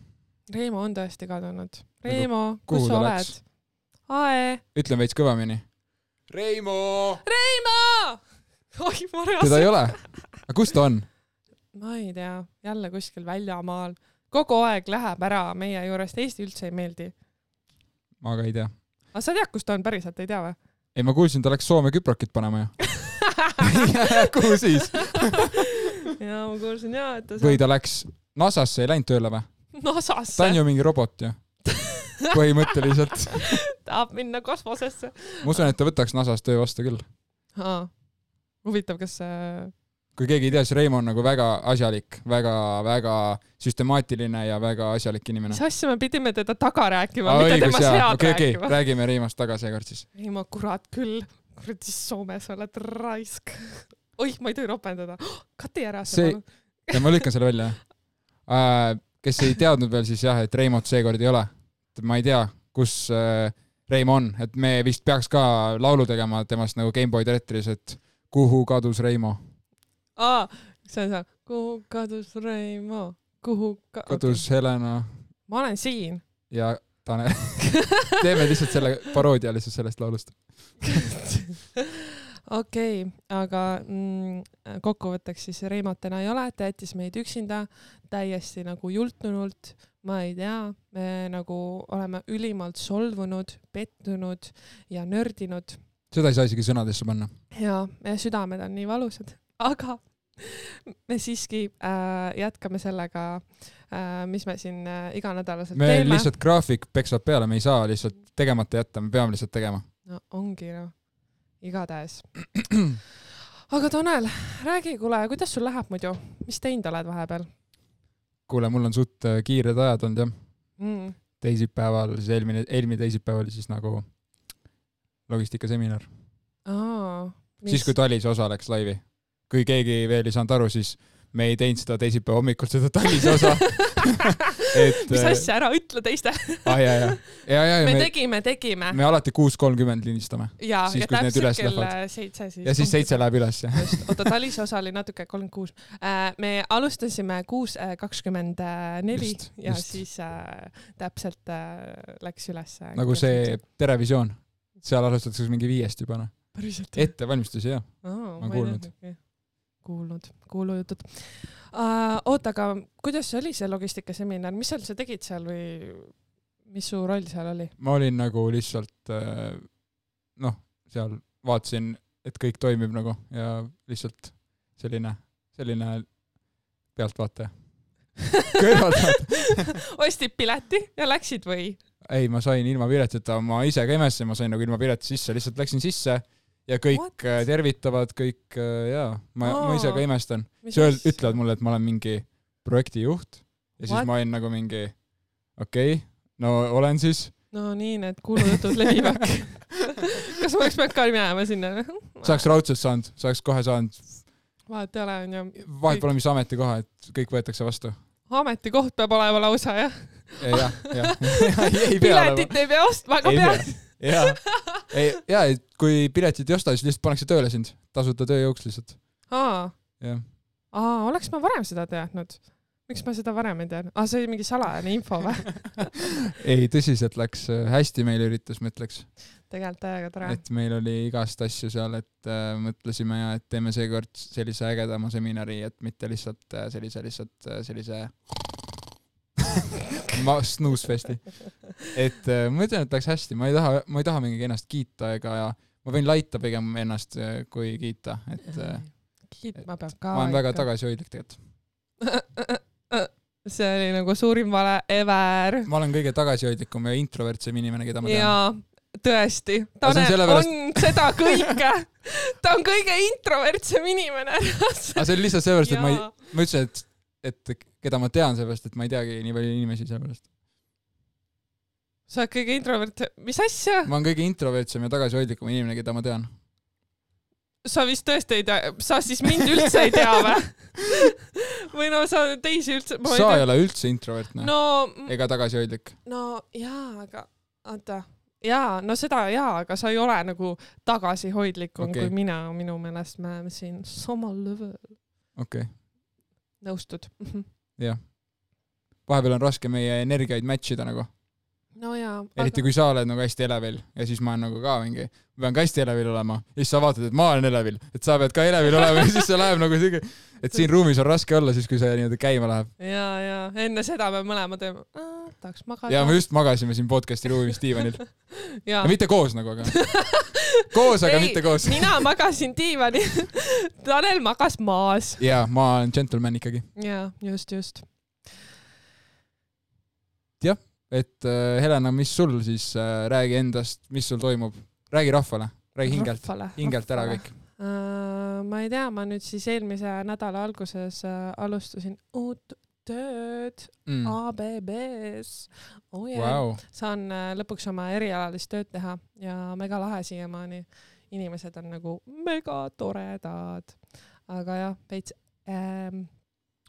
Reemo on tõesti kadunud . Reemo , kuhu kus sa ta oled läks? ? Ae , ütlen veits kõvemini . Reimo ! Reimo ! oi , ma teda reaalselt , ei ole . aga kus ta on ? ma ei tea , jälle kuskil väljamaal . kogu aeg läheb ära meie juurest , Eesti üldse ei meeldi . ma ka ei tea . aga sa tead , kus ta on päriselt , ei tea või ? ei , ma kuulsin , ta läks Soome küprokit panema ju . kuhu siis ? ja ma kuulsin ja , et ta või ta läks NASA-sse , ei läinud tööle või ? ta NASA-sse on ju mingi robot ju . põhimõtteliselt . tahab minna kosmosesse . ma usun , et ta võtaks NASA-s töö vastu küll . huvitav , kas äh, kui keegi ei tea , siis Reimo on nagu väga asjalik väga, , väga-väga süstemaatiline ja väga asjalik inimene mis . asja me pidime teda taga rääkima , Noh. Aa, mitte temast head okei , okei , rääkima . räägime Reimost taga seekord siis . ei ma kurat küll , kuradi Soomes oled raisk . oih , ma ei tohi ropendada . kati ära See- see palun . ja ma lükkan selle välja , jah . kes ei teadnud veel , siis jah , et Reimot seekord ei ole . ma ei tea , kus äh, Reimo on , et me vist peaks ka laulu tegema temast nagu Gameboy teatris , et kuhu kadus Reimo . aa , see on seal , kuhu kadus Reimo , kuhu ka... kadus Helena okay. . ma olen siin . ja Tanel . teeme lihtsalt selle paroodia lihtsalt sellest laulust . okei , aga mm, kokkuvõtteks siis Reimot täna ei ole , ta jättis meid üksinda täiesti nagu jultunult , ma ei tea , me nagu oleme ülimalt solvunud , pettunud ja nördinud seda ei saa isegi sõnadesse panna . jaa , meie südamed on nii valusad , aga me siiski äh, jätkame sellega äh, , mis me siin äh, iganädalaselt meil teeme . lihtsalt graafik peksab peale , me ei saa lihtsalt tegemata jätta , me peame lihtsalt tegema . no ongi noh , igatahes . aga Tanel , räägi , kuule , kuidas sul läheb muidu , mis teinud oled vahepeal kuule , mul on suht äh, kiired ajad olnud jah . mm. ? teisipäeval , siis eelmine , eelmine teisipäev oli siis nagu logistikaseminar . siis , kui Talise osa läks laivi . kui keegi veel ei saanud aru , siis me ei teinud seda teisipäeva hommikul , seda Talise osa . et- mis asja , ära ütle teistele . ah, . ja , ja , ja , ja , me ja me , tegime , tegime me alati kuus kolmkümmend lindistame ja , siis, ja kui need täpselt üles kell lähevad. äh, seitse siis . ja siis seitse läheb üles ja just , oota Talise osa oli natuke kolmkümmend kuus . me alustasime kuus äh, kakskümmend neli Just, ja just. just. siis äh, täpselt äh, läks ülesse . nagu see . Terevisioon , seal alustatakse mingi viiest juba noh , päriselt ? ettevalmistusi ja . ma olen ei kuulnud. teadnudki. kuulnud , kuulujutud uh, . oota , aga kuidas see oli , see logistikaseminar , mis sa üldse tegid seal või mis su roll seal oli ? ma olin nagu lihtsalt äh, noh , seal vaatasin , et kõik toimib nagu ja lihtsalt selline , selline pealtvaataja . Kõrvaltvaataja. ostsid pileti ja läksid või ? ei , ma sain ilma piletita , ma ise ka imestasin , ma sain nagu ilma piletita sisse , lihtsalt läksin sisse ja kõik What? What? tervitavad , kõik äh, jaa , ma , ma ise ka Aa. imestan . siis ütlevad mulle , et ma olen mingi projektijuht ja siis What? What? ma olin nagu mingi okei okay, , no olen siis . no nii , need kuulujutud levivad . kas ma oleks pidanud ka minema sinna ? saaks raudselt saanud , saaks kohe saanud vahet ei ole , onju . vahet pole , mis ametikoha , et kõik võetakse vastu . ametikoht peab olema lausa jah . jah , jah ei pea olema . piletit ei pea ostma , aga Ei pead . ja , ei , ja , et kui piletit ei osta , siis lihtsalt pannakse tööle sind , tasuta tööjõuks lihtsalt . aa , jah , aa , oleks ma varem seda teadnud . miks ma seda varem ei teadnud ? aa , see oli mingi salajane info või ? ei tõsiselt läks äh, hästi , meil üritus , ma ütleks , tegelikult täiega tore . et meil oli igast asju seal , et äh, mõtlesime ja et teeme seekord sellise ägedama seminari , et mitte lihtsalt äh, sellise , lihtsalt äh, sellise ma snuusfesti , et äh, ma ütlen , et läks hästi , ma ei taha , ma ei taha mingi ennast kiita ega , ma võin laita pigem ennast äh, kui kiita , et äh, kiitma peab ka . ma olen väga . tagasihoidlik tegelikult . see oli nagu suurim vale ever . ma olen kõige tagasihoidlikum ja introvertsem inimene , keda ma tean . jaa , tõesti . Aga see on Tanel sellepärast- on seda kõike . ta on kõige introvertsem inimene . aga see oli lihtsalt sellepärast , et ma ei , ma ütlesin , et , et keda ma tean , sellepärast et ma ei teagi nii palju inimesi sellepärast . sa oled kõige introvertsem , mis asja ? ma olen kõige introvertsem ja tagasihoidlikum inimene , keda ma tean . sa vist tõesti ei tea , sa siis mind üldse ei tea või ? või no sa teisi üldse , ma ei sa ei tea . ole üldse introvertne no. no , ega tagasihoidlik . no jaa , aga oota , jaa , no seda jaa , aga sa ei ole nagu tagasihoidlikum Okei. okay. kui mina , minu meelest me oleme siin samal level , Mhm. okei okay. , nõustud ? jah . vahepeal on raske meie energiaid match ida nagu . no jaa . eriti kui sa oled nagu hästi elevil ja siis ma olen nagu ka mingi , ma pean ka hästi elevil olema ja siis sa vaatad , et ma olen elevil , et sa pead ka elevil olema ja siis see läheb nagu siuke , et siin ruumis on raske olla siis , kui see nii-öelda käima läheb . ja , ja enne seda me mõlemad olime , tahaks magada . ja me just magasime siin podcast'i ruumis diivanil , ja mitte koos nagu , aga koos , aga Ei. mitte koos . mina magasin diivanil , Tanel magas maas . ja ma olen džentelmen ikkagi , ja just , just . et äh, Helena , mis sul siis äh, , räägi endast , mis sul toimub , räägi rahvale , räägi hingelt , hingelt ära . kõik . Noh, Äh, ma ei tea , ma nüüd siis eelmise nädala alguses äh, alustasin uut tööd Mm. ABB-s oh, . Yeah. Wow. saan äh, lõpuks oma erialalist tööd teha ja mega lahe siiamaani . inimesed on nagu mega toredad . aga jah , veits ähm,